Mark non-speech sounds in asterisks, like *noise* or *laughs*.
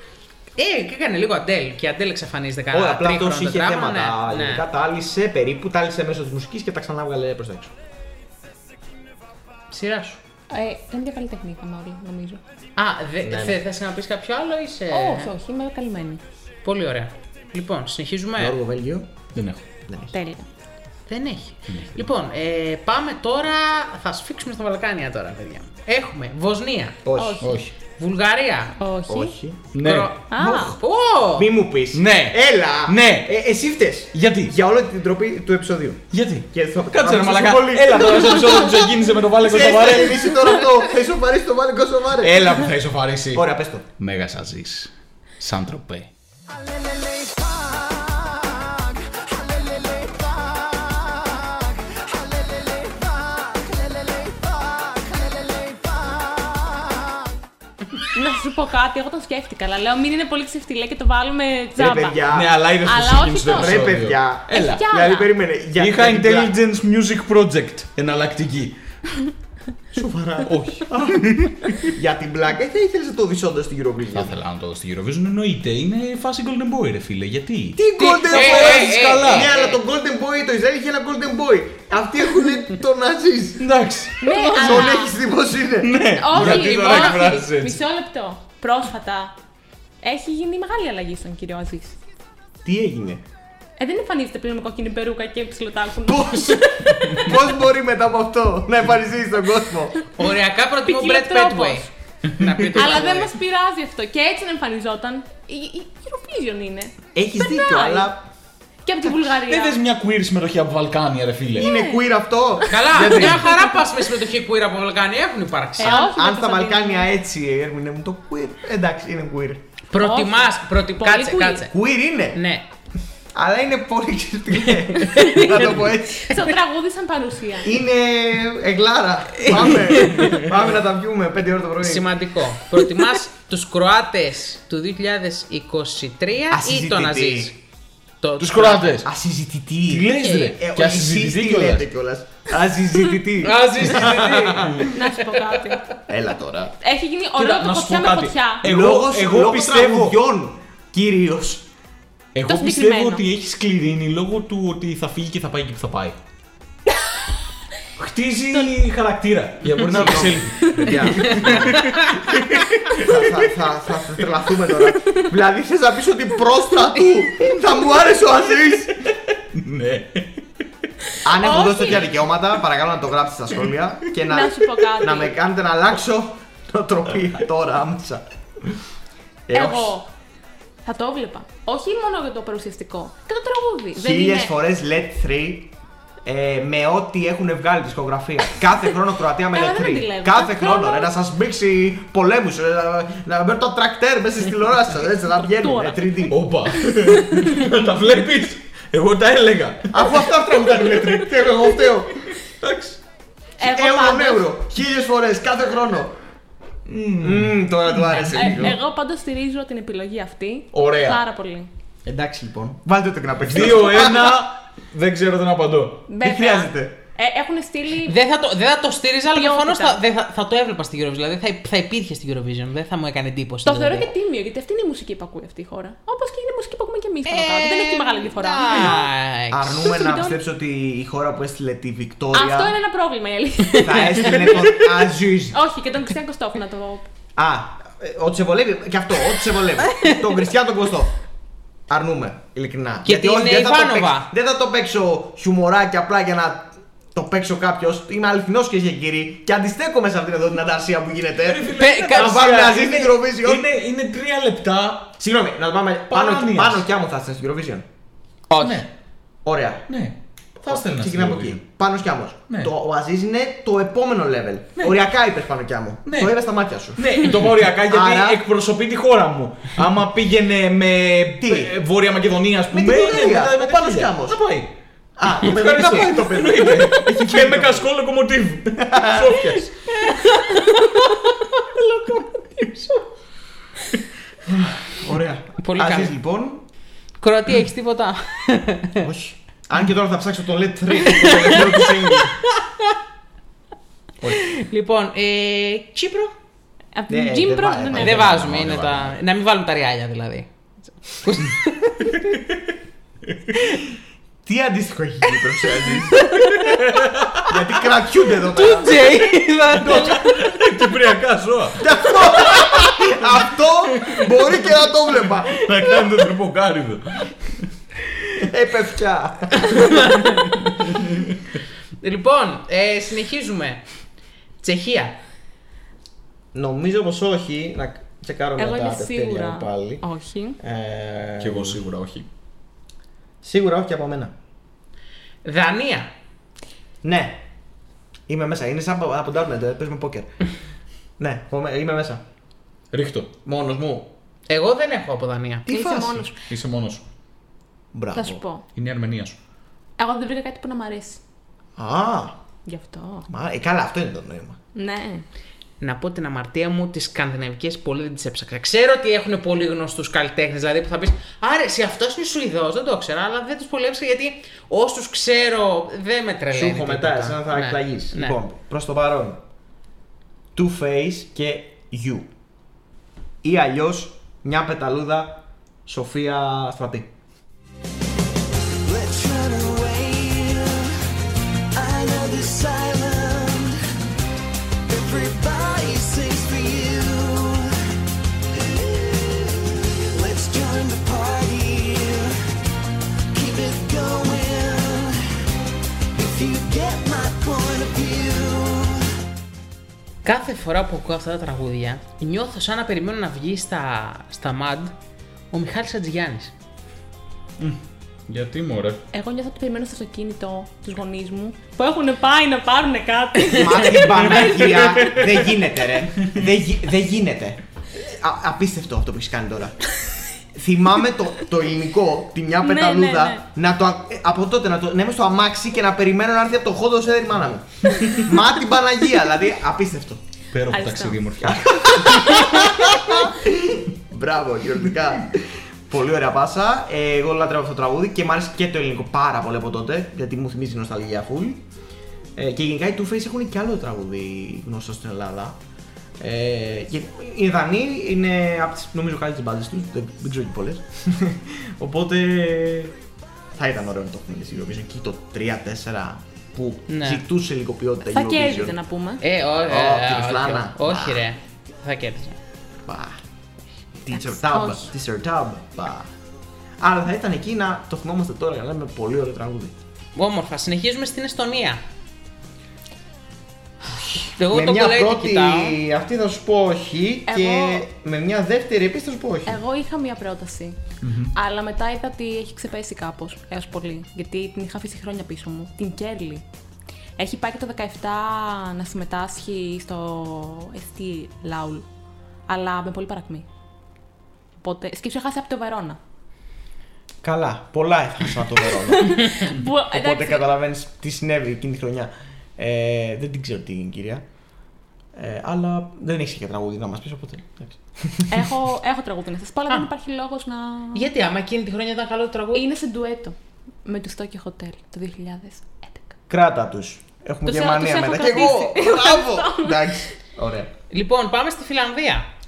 Ε, και έκανε λίγο Αντέλ. Και Αντέλ εξαφανίζεται κανένα. Όλα, απλά τρίχρονο αυτό είχε τετράγωνο, θέματα. ναι, ναι. Γενικά τα άλυσε περίπου, τα άλυσε μέσω τη μουσική και τα ξανάβγαλε προ τα έξω. Σειρά σου. Ε, ήταν μια καλή τεχνή είχαμε όλοι, νομίζω. Α, δε, Ναι, θε, θες να πεις κάποιο άλλο ή σε... Ε. Όχι, όχι, είμαι καλυμμένη. Πολύ ωραία. Λοιπόν, συνεχίζουμε. Γιώργο Βέλγιο. Δεν έχω. Δεν έχει. Τέλεια. Δεν έχει. Λοιπόν, ε, πάμε τώρα. Θα σφίξουμε στα Βαλκάνια τώρα, παιδιά. Έχουμε Βοσνία, Όχι. Όχι. Βουλγαρία. Όχι. Όχι. Ναι. Κρο- Α. Οχ, ω! Μη μου πει. Ναι. Έλα. Ναι. Ε, εσύ φταίς. Γιατί? Για όλη την τροπή του επεισόδιου. Γιατί. Και θα Κάτσε ρε θα- μαλακά. πολύ. Έλα *laughs* τώρα στο επεισόδιο που ξεκίνησε με το Βάλε Ξέρεις, Κοστοβάρε. θα γυρίσει τώρα αυτό. Θα ισοφαρίσει το Βάλε Κωσοβάρε. Έλα που θα ισοφαρίσει. Ωραία, πες το. Μέγα σαζής. Σαν τροπέ. Να σου πω κάτι, εγώ το σκέφτηκα, αλλά λέω μην είναι πολύ ξεφτιλέ και το βάλουμε Ρε τζάμπα. παιδιά. Ναι, αλλά είδες που Αλλά ξεκίνησε το όχι τόσο. επεισόδιο. Ρε, παιδιά. Έλα. Έχει κι άλλα. Δηλαδή περίμενε. για- Είχα για- Intelligence Music Project. Εναλλακτική. *laughs* Σοβαρά. Όχι. Για την πλάκα. Ε, Θα ήθελες να το δεις όντως στην Θα Eurovision. ήθελα να το δω στη Eurovision, εννοείται. Είναι φάση Golden Boy, ρε φίλε. Γιατί. Τι Golden ε, Boy ε, έχεις ε, καλά. ε, Ναι, ε, αλλά ε. το Golden Boy, το Ισραήλ είχε ένα Golden Boy. Αυτοί έχουν τον Ναζί. Εντάξει. Ναι, Τον αλλά... έχεις δει πώς είναι. Ναι. Όχι, Γιατί τώρα εκφράζεσαι όχι. έτσι. Μισό λεπτό. Πρόσφατα έχει γίνει μεγάλη αλλαγή στον κύριο Αζή. Τι έγινε. Ε, δεν εμφανίζεται πλέον με κόκκινη περούκα και ψηλοτάκουν. *laughs* Πώς, πώς μπορεί μετά από αυτό να εμφανιστεί στον κόσμο. Οριακά προτιμώ Brad Ποικιλοτρόπος. Petway. να πείτε Αλλά το ε. δεν λέει. μα πειράζει αυτό. Και έτσι να εμφανιζόταν. Η, η Eurovision είναι. Έχεις Περνάει. δίκιο, αλλά Και από τη Βουλγαρία. Δεν θες μια queer συμμετοχή από Βαλκάνια, ρε Ναι. φίλε. είναι queer αυτό. Καλά, μια Ναι. χαρά πα με συμμετοχή queer από Βαλκάνια έχουν υπάρξει. Ε, όχι, Αν με στα το Βαλκάνια Σαντίνο. έτσι ερμηνεύουν το queer, εντάξει είναι queer. Προτιμά, προτι... Πολύ κάτσε, queer. κάτσε. Queer είναι, Ναι. αλλά είναι πολύ ξεφτυγέ. Ναι. Να το πω έτσι. Στο τραγούδι σαν παρουσία. Είναι εγλάρα. Πάμε. Πάμε να τα πιούμε 5 ώρα το πρωί. Σημαντικό. Προτιμά του Κροάτε του 2023 ή Ασυζητητή. τον Αζίζ. Το... Τους Κροάτες. Ασυζητητή. Τι λες, ρε. Ε, Και ο- εσείς ασυζητητή τι λέτε κιόλας. κιόλας. Ασυζητητή. να σου πω κάτι. Έλα τώρα. Έχει γίνει Κοίτα, ωραίο το να σου φωτιά πω με κάτι. Ε, φωτιά. Εγώ- Λόγος- εγώ λόγος πιστεύω- τραγουδιών, κυρίως. Εγώ πιστεύω συγκεκριμένο. ότι έχει σκληρίνει λόγω του ότι θα φύγει και θα πάει εκεί που θα πάει. Χτίζει χαρακτήρα για να μπορεί να εξελιχθεί. *laughs* Παιδιά. θα, θα, θα, θα τρελαθούμε τώρα. δηλαδή θες να πεις ότι πρόστα του θα μου άρεσε ο Αζής. Ναι. Αν έχω Όχι. δώσει τέτοια δικαιώματα, παρακαλώ να το γράψετε στα σχόλια και να, Να σου πω κάτι. να με κάνετε να αλλάξω νοοτροπία τώρα άμεσα. Ε, όχι. Εγώ. Θα το έβλεπα. Όχι μόνο για το παρουσιαστικό. Και το τραγούδι. Δεν Χίλιες είναι. φορές LED 3 ε, με ό,τι έχουν βγάλει δισκογραφία. Κάθε χρόνο Κροατία με Καλά, LED δεν 3. αντιλέγω. Κάθε Κάθε χρόνο χρόνο. ρε, να σας μπήξει πολέμους, ρε, να- να μπαίνει το τρακτέρ μέσα στη τηλεόραση σας, έτσι, να βγαίνει Τώρα. ε, 3D. Όπα. Τα βλέπει. Εγώ τα έλεγα. Αφού αυτά τραγουδάνε οι Λέτρι, τι έχω εγώ φταίω. Εντάξει. Εγώ Εύρον πάντως- Ε, ευρώ, χίλιες φορές, κάθε χρόνο. Μμμ, τώρα του άρεσε Ε, λίγο. εγώ πάντω στηρίζω την επιλογή αυτή. Ωραία. Πάρα πολύ. Εντάξει λοιπόν, βάλτε το και να παίξετε. 2-1. Δεν ξέρω τι να απαντώ. Βέβαια. χρειάζεται. Ε, έχουν *laughs* στείλει. Δεν θα το, δεν θα το στήριζα, αλλά Ποιότητα. προφανώ θα, δεν θα, θα το έβλεπα στην Eurovision. Δηλαδή θα, υ- θα υπήρχε στην Eurovision, δεν θα μου έκανε εντύπωση. Το δηλαδή. θεωρώ και τίμιο γιατί αυτή είναι η μουσική που ακούει αυτή η χώρα. Όπω και είναι η μουσική που ακούμε και εμεί πάνω κάτω. Δεν έχει και μεγάλη διαφορά. Ε, Εντάξει. Αρνούμε να Συντών. πιστέψω ότι η χώρα που έστειλε τη Αυτό είναι Βικτόρια ένα πρόβλημα η *laughs* αλήθεια. θα έστειλε τον Αζίζ. Όχι, και τον Χριστιαν Κωστόφ να το. Α, ε, ό,τι σε βολεύει, και αυτό, ό,τι σε *laughs* βολεύει. τον Κριστιαν τον Κωστό. Αρνούμε, ειλικρινά. Και την δεν θα, το Ιβάνοβα. παίξω, δεν θα το παίξω χιουμοράκι απλά για να το παίξω κάποιο. Είμαι αληθινό και και κύριοι. Και αντιστέκομαι σε αυτήν εδώ την ανταρσία που γίνεται. Πε- κα- να βάλουμε Αζίζ Είναι- στην Eurovision. είναι- Είναι τρία λεπτά. Συγγνώμη, να το πάμε πάνω, Παράνοιας. πάνω κι άμμο θα είστε στην Eurovision. Ναι. Ωραία. Ναι. Θα στέλνα. Ξεκινάμε από εκεί. Πάνω κι άμμο. Ναι. Το ο Αζίζ είναι το επόμενο level. Οριακά είπε πάνω κι άμμο. Ναι. Το είδα στα μάτια σου. Ναι, το είπα οριακά γιατί Άρα- εκπροσωπεί τη χώρα μου. Άμα πήγαινε με Τι? ε, Βόρεια Μακεδονία, α πούμε. την Βουλγαρία, ναι, με πάνω τέτοιους εκεί. γάμους. Να πάει. Α, το παιδί Ευχαριστώ. να πάει το παιδί. Εννοείται. Και με κασκό λοκομοτίβ. Σόφια. Ωραία. Πολύ Aziz, καλό. λοιπόν. Κροατία, έχει τίποτα. Όχι. Αν και τώρα θα ψάξω το Let 3, το τελευταίο του single. λοιπόν, ε, Κύπρο. Από Ναι, την δεν Τζίμπρο βά- δεν βάζω. είναι. δεν δεν βάζουμε, βάζω, είναι δεν τα. Να μην βάλουμε τα ριάλια δηλαδή. Τι αντίστοιχο έχει γίνει το Aziz. Γιατί κρατιούνται *laughs* εδώ πέρα. Τζέι, είδατε. Κυπριακά ζώα. Αυτό μπορεί και να το βλέπα. Να κάνετε τρυποκάριδο. Ε, παιδιά. *laughs* Λοιπόν, ε, συνεχίζουμε. Τσεχία. Νομίζω πως όχι. Να τσεκάρω Εγώ μετά είμαι τα τευτέρια σίγουρα. μου πάλι. Όχι. Ε, Κι εγώ σίγουρα όχι. Σίγουρα όχι και από μένα. Δανία. Ναι. Είμαι μέσα. Είναι σαν από- από Darknet. Παίζουμε πόκερ. ναι, εγώ είμαι- είμαι μέσα. Ρίχτω. Μόνος μου. Εγώ δεν έχω από Δανία. Τι Είσαι φάση. μόνο σου. Είσαι μόνο σου. Μπράβο. Θα σου πω. Είναι η Αρμενία σου. Εγώ δεν βρήκα κάτι που να μ' αρέσει. Α, Γι' αυτό. μα, ε, καλά, αυτό είναι το νόημα. Ναι. Να πω την αμαρτία μου, τι σκανδιναβικέ πολύ δεν τι έψαξα. Ξέρω ότι έχουν πολύ γνωστού καλλιτέχνε, δηλαδή που θα πει Άρεσε, αυτό είναι Σουηδό, δεν το ήξερα, αλλά δεν του πολύ έψαξα γιατί όσου ξέρω δεν με τρελαίνει. Σου έχω μετά, τίποτα. εσένα θα Ναι, εκπλαγείς. ναι. Λοιπόν, προς το παρόν. Two Face και You. Ή αλλιώς μια πεταλούδα Σοφία Στρατή. Let's run away. I know this island. Everybody sings for you. Let's join the party. Keep it going. If you get my point of view. Κάθε φορά που ακούω αυτά τα τραγούδια, νιώθω σαν να περιμένω να βγει στα, στα MAD ο Μιχάλης Ατζηγιάννης. Γιατί μωρέ. Εγώ νιώθω ότι περιμένω στο αυτοκίνητο του γονεί μου που έχουν πάει να πάρουν κάτι. *laughs* Μα την Παναγία δεν γίνεται, ρε. Δεν, γι- δεν γίνεται. Α- απίστευτο αυτό που έχει κάνει τώρα. Θυμάμαι το, το ελληνικό, τη μια Ναι, ναι, πεταλούδα, ναι. να το, α- ε, από τότε να το να είμαι στο αμάξι και να περιμένω να έρθει από το χόντο σε η μάνα μου. Μα την Παναγία, δηλαδή απίστευτο. Πέρα Ευχαριστώ. ταξίδι μορφιά. Μπράβο, γιορτικά. πολύ ωραία πάσα. Ε, εγώ λατρεύω αυτό το τραγούδι και μου αρέσει και το ελληνικό πάρα πολύ από τότε, γιατί μου θυμίζει νοσταλγία φουλ. Ε, και γενικά οι Two Face έχουν και άλλο τραγούδι γνωστό στην Ελλάδα. Ε, και οι Δανείοι είναι από τις νομίζω καλύτερες μπάντες τους, δεν, δεν ξέρω και *laughs* πολλές. Οπότε θα ήταν ωραίο να το έχουμε εμείς στην Eurovision. Εκεί το 3-4 που Ναι. ζητούσε λίγο ποιότητα Θα Eurovision. κέρδιζε να πούμε. Ε, ό, Ω, ε, ε, κύριε όχι, Φλάνα. όχι Μπα. ρε, θα κέρδιζε. Πα. Teacher Tab. όχι. Teacher Tab. Πα. Αλλά θα ήταν εκεί να το θυμόμαστε τώρα για να λέμε πολύ ωραίο τραγούδι. Όμορφα, συνεχίζουμε στην Εστονία. Εγώ με το μια κολλάκι πρώτη κοιτάω. αυτή θα σου πω όχι και Εγώ- Ε- με μια δεύτερη επίση θα σου πω όχι. Εγώ είχα μία πρόταση, αλλά μετά είδα ότι έχει ξεπέσει κάπω έω πολύ. Γιατί την είχα αφήσει χρόνια πίσω μου. Την Κέρλι. Έχει πάει και το 17 να συμμετάσχει στο ST Laul, αλλά με πολύ παρακμή. Οπότε σκέψου χάσει από το Βερόνα. Καλά, πολλά έχασα από το *laughs* Βερόνα. Που, Οπότε καταλαβαίνει τι συνέβη εκείνη τη χρονιά. Ε, δεν την ξέρω τι είναι, κυρία. Ε, αλλά δεν έχει και τραγούδι να μα πει οπότε. εντάξει. έχω, έχω τραγούδι να σα πω, αλλά δεν υπάρχει λόγο να. Γιατί άμα εκείνη τη χρονιά ήταν καλό το τραγούδι. Είναι σε ντουέτο με το Στόκιο Hotel το 2011. Κράτα του. Έχουμε Τους έχω- Γερμανία τους μετά. έχω Και εγώ! κρατήσει. *laughs* Μπράβο! Εντάξει. Ωραία. Λοιπόν, πάμε στη Φιλανδία.